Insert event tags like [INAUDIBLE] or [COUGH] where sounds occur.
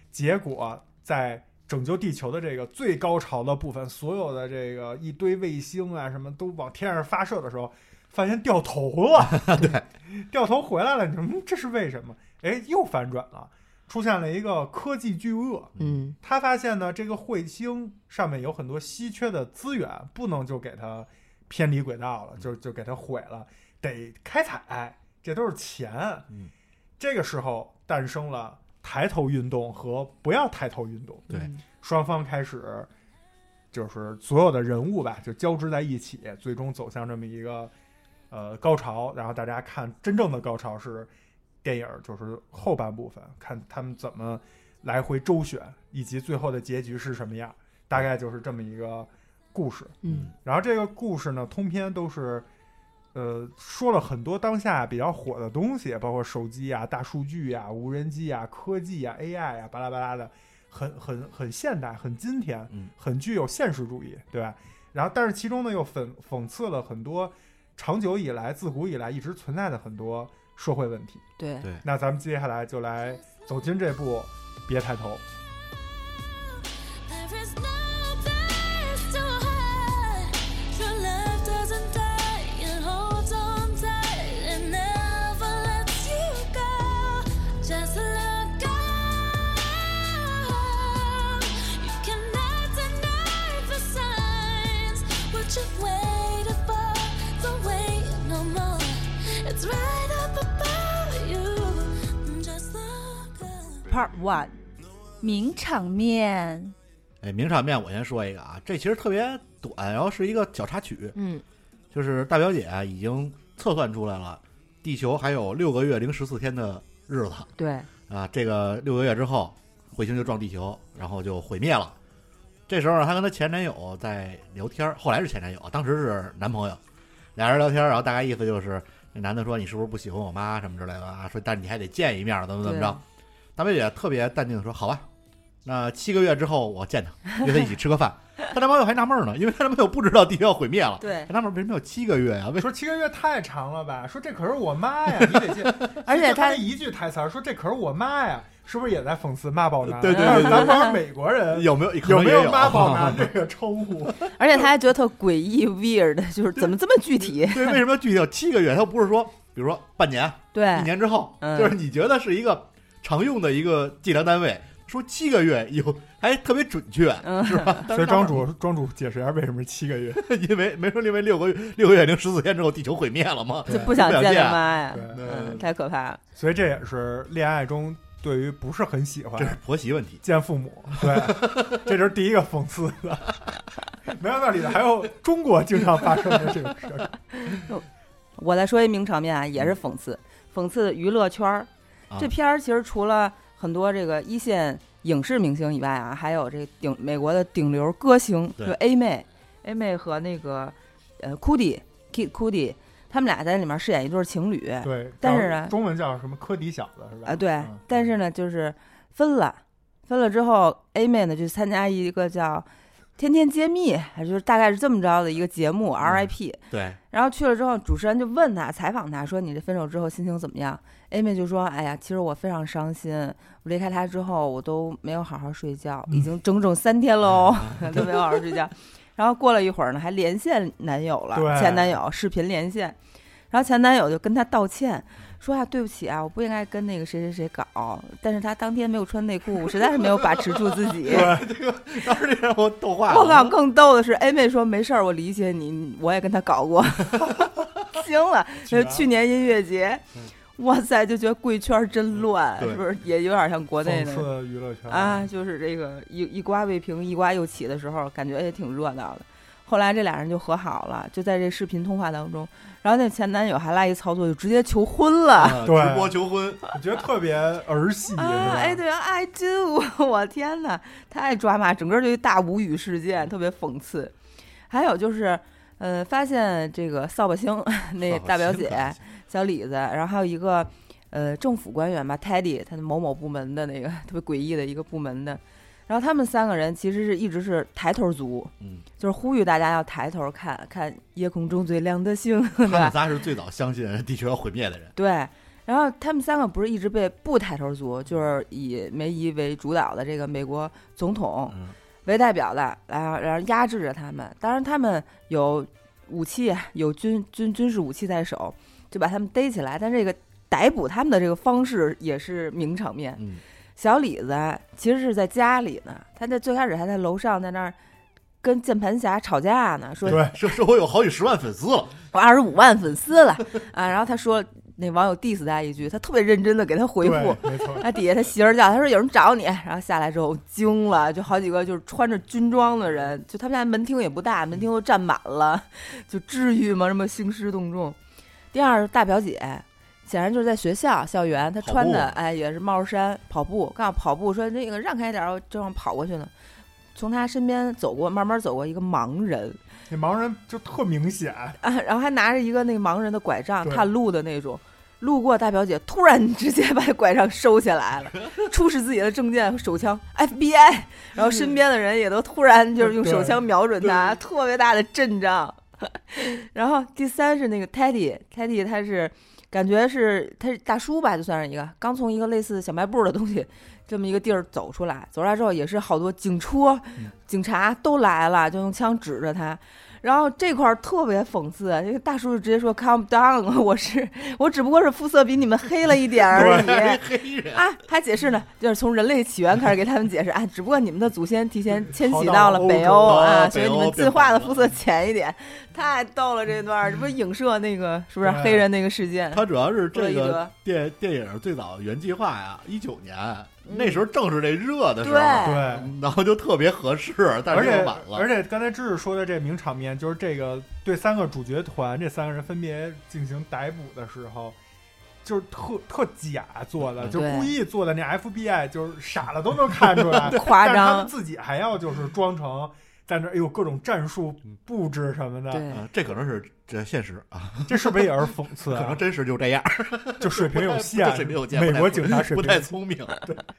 结果在拯救地球的这个最高潮的部分，所有的这个一堆卫星啊什么都往天上发射的时候，发现掉头了。对，掉头回来了。你说、嗯、这是为什么？哎，又反转了，出现了一个科技巨鳄。嗯，他发现呢，这个彗星上面有很多稀缺的资源，不能就给它偏离轨道了，就就给它毁了，得开采，这都是钱。嗯，这个时候诞生了抬头运动和不要抬头运动，对嗯双方开始就是所有的人物吧，就交织在一起，最终走向这么一个呃高潮。然后大家看真正的高潮是电影儿就是后半部分，看他们怎么来回周旋，以及最后的结局是什么样，大概就是这么一个故事。嗯，然后这个故事呢，通篇都是，呃，说了很多当下比较火的东西，包括手机啊、大数据啊、无人机啊、科技啊、AI 啊，巴拉巴拉的，很很很现代，很今天嗯，很具有现实主义，对吧？然后，但是其中呢，又讽讽刺了很多长久以来、自古以来一直存在的很多社会问题。对，对那咱们接下来就来走进这部《别抬头》。 There is no place to hide. Your love doesn't die. It holds on tight. It never Part One，名场面，哎，名场面我先说一个啊，这其实特别短，然后是一个小插曲，嗯，就是大表姐啊已经测算出来了，地球还有六个月零十四天的日子对，啊，这个六个月之后，彗星就撞地球，然后就毁灭了。这时候呢，她跟她前男友在聊天儿，后来是前男友，当时是男朋友，俩人聊天儿，然后大概意思就是，那男的说你是不是不喜欢我妈什么之类的啊，说但你还得见一面，怎么怎么啊着。大表姐特别淡定的说：“好啊，那七个月之后我见他，约他一起吃个饭。” [LAUGHS] 她男朋友还纳闷呢，因为她男朋友不知道地球要毁灭了，对她纳闷为什么有七个月呀、 [LAUGHS] 为什说七个月太长了吧？说这可是我妈 [LAUGHS] 呀，你得见。而且就他他那一句台词儿说这可是我妈呀，是不是也在讽刺妈宝男？对对但是对对咱不知道美国人么有没有可有能没也有有啊妈宝男这个称 [LAUGHS] 呼？而且他还觉得特诡异 weird，就是怎么这么具体？对，为什么要具体到七个月？他不是说，比如说半年、一对，年之后，嗯就是你觉得是一个常用的一个计量单位，说七个月有还特别准确， [LAUGHS] 嗯是吧？所以庄主庄主解释一下为什么是七个月？因为没说因为六个月六个月零十四天之后地球毁灭了吗？就不想见他妈呀对，对嗯，太可怕了。 [LAUGHS] 所以这也是恋爱中对于不是很喜这欢是婆媳问题。见父母，对， [LAUGHS] 这就是第一个讽刺 [LAUGHS] 的。没想到里头还有中国经常发生的这种事儿。我再说一名场面啊，也是讽刺，讽刺娱乐圈儿啊。这片儿其实除了很多这个一线影视明星以外啊，还有这顶美国的顶流歌星，对就 A 妹，A 妹和那个呃 Cudi Kid Cudi，他们俩在里面饰演一对儿情侣。对，但是呢中文叫什么科迪小子是吧？啊，对嗯，但是呢，就是分了，分了之后，A 妹呢就参加一个叫“天天揭秘”，还就是大概是这么着的一个节目，RIP。对，然后去了之后，主持人就问她，采访她说：“你这分手之后心情怎么样？”A 妹就说：“哎呀，其实我非常伤心，我离开他之后，我都没有好好睡觉，已经整整三天喽， [LAUGHS] 都没有好好睡觉。”然后过了一会儿呢，还连线男友了对，前男友视频连线，然后前男友就跟她道歉，说啊，对不起啊，我不应该跟那个谁谁谁搞，但是他当天没有穿内裤，我实在是没有把持住自己。当时这让我逗坏我靠，了。更逗的是，A 妹说没事儿，我理解你，我也跟他搞过。 [LAUGHS] 惊了，绝就了是去年音乐节， [LAUGHS] 哇塞，就觉得贵圈真乱，对是不是也有点像国内讽的刺娱乐圈啊，，就是这个一一瓜未平，一瓜又起的时候，感觉也挺热闹的。后来这俩人就和好了，就在这视频通话当中，然后那前男友还来一操作，就直接求婚了。啊对直播求婚，我觉得特别儿戏，是啊，吧？哎，对啊，I do，我 [LAUGHS] 天哪，太抓马，整个就一大无语事件，特别讽刺。还有就是，呃，发现这个扫把星 [LAUGHS] 那大表姐啊小李子，然后还有一个呃政府官员吧，Teddy，他的某某部门的那个特别诡异的一个部门的，然后他们三个人其实是一直是抬头族，嗯，就是呼吁大家要抬头看看夜空中最亮的星，他对吧们？仨是最早相信地球要毁灭的人。对，然后他们三个不是一直被不抬头族，就是以梅姨为主导的这个美国总统嗯，为代表的，然后然后压制着他们。当然，他们有武器，有军军军事武器在手，就把他们逮起来。但这个逮捕他们的这个方式也是名场面。嗯，小李子其实是在家里呢，他在最开始还在楼上在那儿跟键盘侠吵架呢，说对说说我有好几十万粉丝了，我二十五万粉丝了 [LAUGHS] 啊！然后他说那网友 diss 他一句，他特别认真的给他回复，对，没错。那底下他媳妇儿叫，他说有人找你，然后下来之后惊了，就好几个就是穿着军装的人，就他们家门厅也不大，门厅都占满了，就至于吗？这么兴师动众。第二大表姐，显然就是在学校校园，她跑穿的步哎也是帽衫跑步，刚好跑步说那个让开点儿，我正要跑过去呢，从她身边走过，慢慢走过一个盲人，那盲人就特明显，啊，然后还拿着一个那个盲人的拐杖对探路的那种。路过大表姐突然直接把拐杖收起来了，出示自己的证件和手枪，FBI，然后身边的人也都突然就是用手枪瞄准他，特别大的阵仗。然后第三是那个 Teddy，Teddy 他是感觉是他是大叔吧，就算是一个刚从一个类似小卖部的东西这么一个地儿走出来，走出来之后也是好多警车、警察都来了，就用枪指着他。然后这块儿特别讽刺，那个大叔就直接说 “calm down”，我是 [LAUGHS] 我只不过是肤色比你们黑了一点而已。黑人。啊，还解释呢，就是从人类起源开始给他们解释啊，只不过你们的祖先提前迁徙到了北欧啊，逃到欧洲所以你北们欧进化的肤色浅一点，太逗了这段儿，这不是影射那个是不是对 [LAUGHS] 黑人那个事件？他主要是这弗洛伊个德电电影最早原计划呀，一九年那时候正是这热的时候，嗯对对，然后就特别合适，但而是且又晚了而。且刚才知识说的这名场面，就是这个对三个主角团这三个人分别进行逮捕的时候，就是特特假做的，嗯就是对故意做的。那 FBI 就是傻了都能看出 [LAUGHS] 来，夸但是他们张，自己还要就是装成在那儿，哎呦各种战术布置什么的，对嗯，这可能是这现实啊，这是不是也是讽刺可啊能？真实就这样，就水平有限，这水平有限，美 [LAUGHS] 不太国警察水不平太聪明。